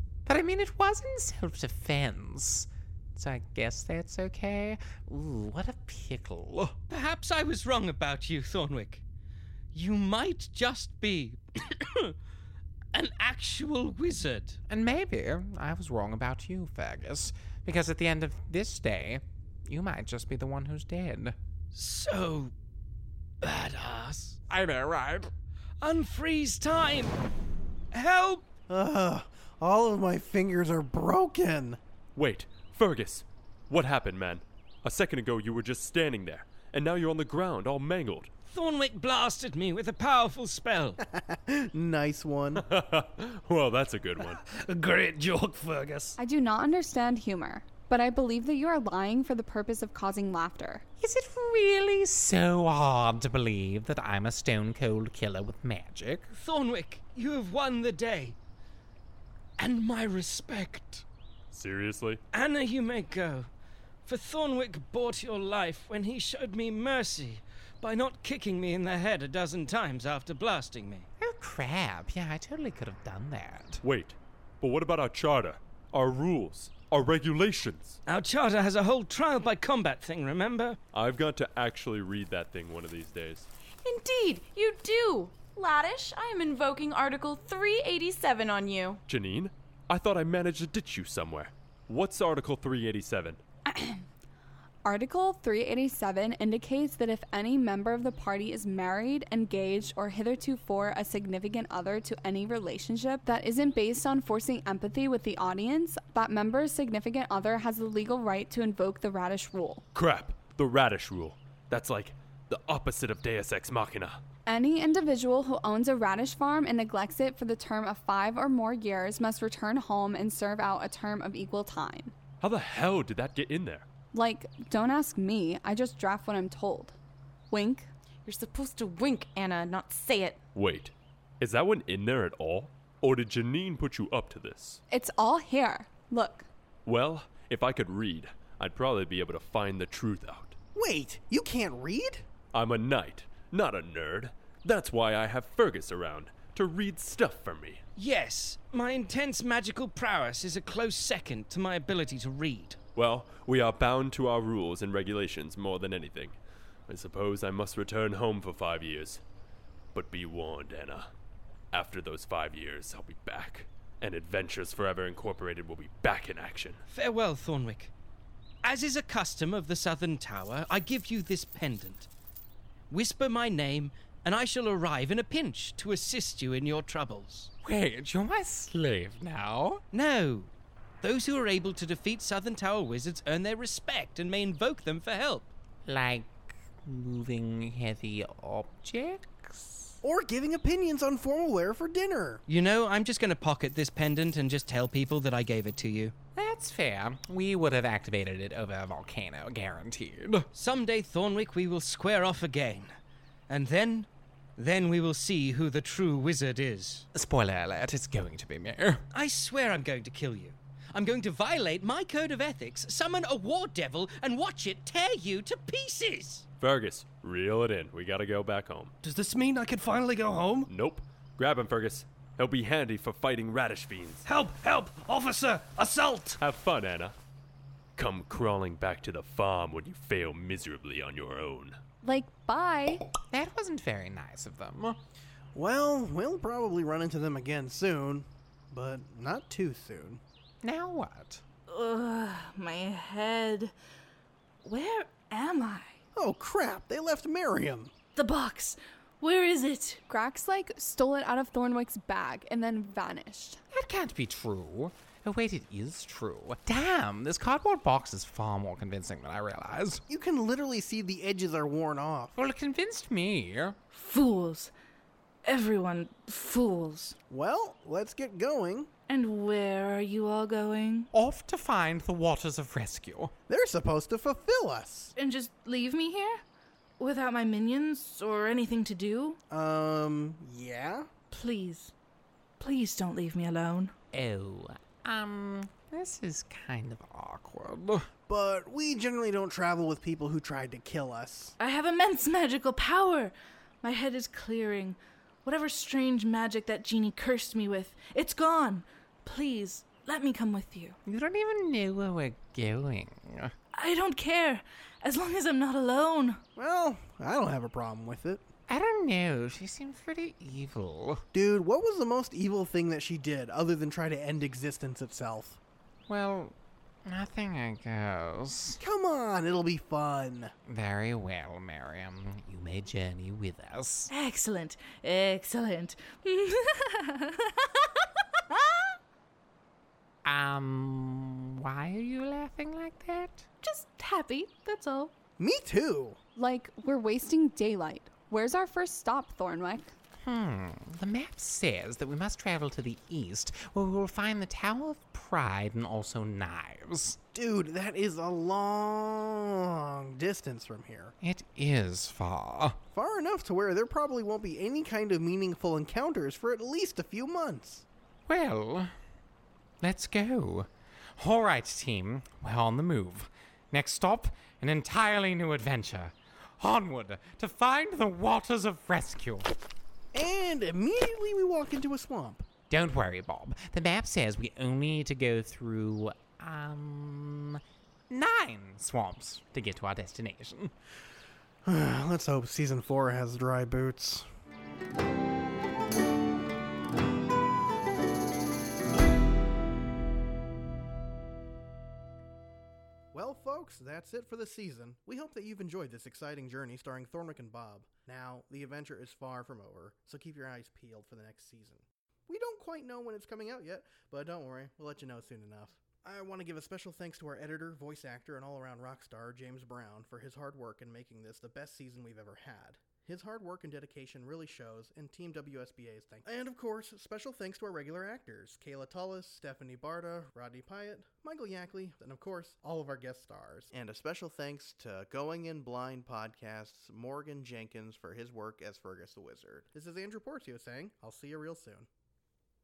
But I mean, it was in self defense. So I guess that's okay. Ooh, what a pickle. Perhaps I was wrong about you, Thornwick. You might just be an actual wizard. And maybe I was wrong about you, Fergus, because at the end of this day, you might just be the one who's dead. So badass. I know, right? Unfreeze time! Help! Ugh, all of my fingers are broken. Wait, Fergus, what happened, man? A second ago you were just standing there, and now you're on the ground, all mangled. Thornwick blasted me with a powerful spell. nice one. well, that's a good one. Great joke, Fergus. I do not understand humor, but I believe that you are lying for the purpose of causing laughter. Is it really so hard to believe that I'm a stone cold killer with magic? Thornwick, you have won the day. And my respect. Seriously? Anna, you may go. For Thornwick bought your life when he showed me mercy by not kicking me in the head a dozen times after blasting me. Oh, crap. Yeah, I totally could have done that. Wait, but what about our charter? Our rules? Our regulations? Our charter has a whole trial by combat thing, remember? I've got to actually read that thing one of these days. Indeed, you do. Laddish, I am invoking Article 387 on you. Janine, I thought I managed to ditch you somewhere. What's Article 387? Article 387 indicates that if any member of the party is married, engaged, or heretofore a significant other to any relationship that isn't based on forcing empathy with the audience, that member's significant other has the legal right to invoke the radish rule. Crap, the radish rule. That's like the opposite of Deus Ex Machina. Any individual who owns a radish farm and neglects it for the term of five or more years must return home and serve out a term of equal time. How the hell did that get in there? Like, don't ask me. I just draft what I'm told. Wink. You're supposed to wink, Anna, not say it. Wait, is that one in there at all? Or did Janine put you up to this? It's all here. Look. Well, if I could read, I'd probably be able to find the truth out. Wait, you can't read? I'm a knight, not a nerd. That's why I have Fergus around, to read stuff for me. Yes, my intense magical prowess is a close second to my ability to read. Well, we are bound to our rules and regulations more than anything. I suppose I must return home for five years. But be warned, Anna. After those five years, I'll be back. And Adventures Forever Incorporated will be back in action. Farewell, Thornwick. As is a custom of the Southern Tower, I give you this pendant. Whisper my name, and I shall arrive in a pinch to assist you in your troubles. Wait, you're my slave now? No, those who are able to defeat Southern Tower wizards earn their respect and may invoke them for help. Like moving heavy objects? Or giving opinions on formal wear for dinner. You know, I'm just going to pocket this pendant and just tell people that I gave it to you. That's fair. We would have activated it over a volcano, guaranteed. Someday, Thornwick, we will square off again. And then then we will see who the true wizard is. Spoiler alert, it's going to be me. I swear I'm going to kill you. I'm going to violate my code of ethics, summon a war devil, and watch it tear you to pieces. Fergus, reel it in. We gotta go back home. Does this mean I can finally go home? Nope. Grab him, Fergus. He'll be handy for fighting radish fiends. Help! Help! Officer! Assault! Have fun, Anna. Come crawling back to the farm when you fail miserably on your own. Like, bye. That wasn't very nice of them. Well, we'll probably run into them again soon, but not too soon. Now what? Ugh, my head. Where am I? Oh crap, they left Miriam. The box. Where is it? Grax, like, stole it out of Thornwick's bag and then vanished. That can't be true. Oh, wait, it is true. Damn, this cardboard box is far more convincing than I realized. You can literally see the edges are worn off. Well, it convinced me. Fools. Everyone, fools. Well, let's get going. And where are you all going? Off to find the waters of rescue. They're supposed to fulfill us. And just leave me here? Without my minions or anything to do? Um, yeah? Please. Please don't leave me alone. Oh, um, this is kind of awkward. But we generally don't travel with people who tried to kill us. I have immense magical power. My head is clearing. Whatever strange magic that genie cursed me with, it's gone. Please, let me come with you. You don't even know where we're going. I don't care, as long as I'm not alone. Well, I don't have a problem with it. I don't know, she seems pretty e- evil. Dude, what was the most evil thing that she did other than try to end existence itself? Well, nothing, I guess. Come on, it'll be fun. Very well, Miriam. You may journey with us. Excellent, excellent. um, why are you laughing like that? Just happy, that's all. Me too. Like, we're wasting daylight. Where's our first stop, Thornwick? Hmm. The map says that we must travel to the east, where we will find the Tower of Pride and also knives. Dude, that is a long distance from here. It is far. Far enough to where there probably won't be any kind of meaningful encounters for at least a few months. Well, let's go. All right, team, we're Hmm, on the move. Next stop, an entirely new adventure. Onward to find the waters of rescue. And immediately we walk into a swamp. Don't worry, Bob. The map says we only need to go through, um, nine swamps to get to our destination. Let's hope season four has dry boots. Well, folks, that's it for the season. We hope that you've enjoyed this exciting journey starring Thornwick and Bob. Now, the adventure is far from over, so keep your eyes peeled for the next season. We don't quite know when it's coming out yet, but don't worry, we'll let you know soon enough. I want to give a special thanks to our editor, voice actor, and all around rock star, James Brown, for his hard work in making this the best season we've ever had. His hard work and dedication really shows, and Team WSBA's thanks. And of course, special thanks to our regular actors Kayla Tullis, Stephanie Barda, Rodney Pyatt, Michael Yackley, and of course, all of our guest stars. And a special thanks to Going In Blind Podcast's Morgan Jenkins for his work as Fergus the Wizard. This is Andrew Portio saying, I'll see you real soon.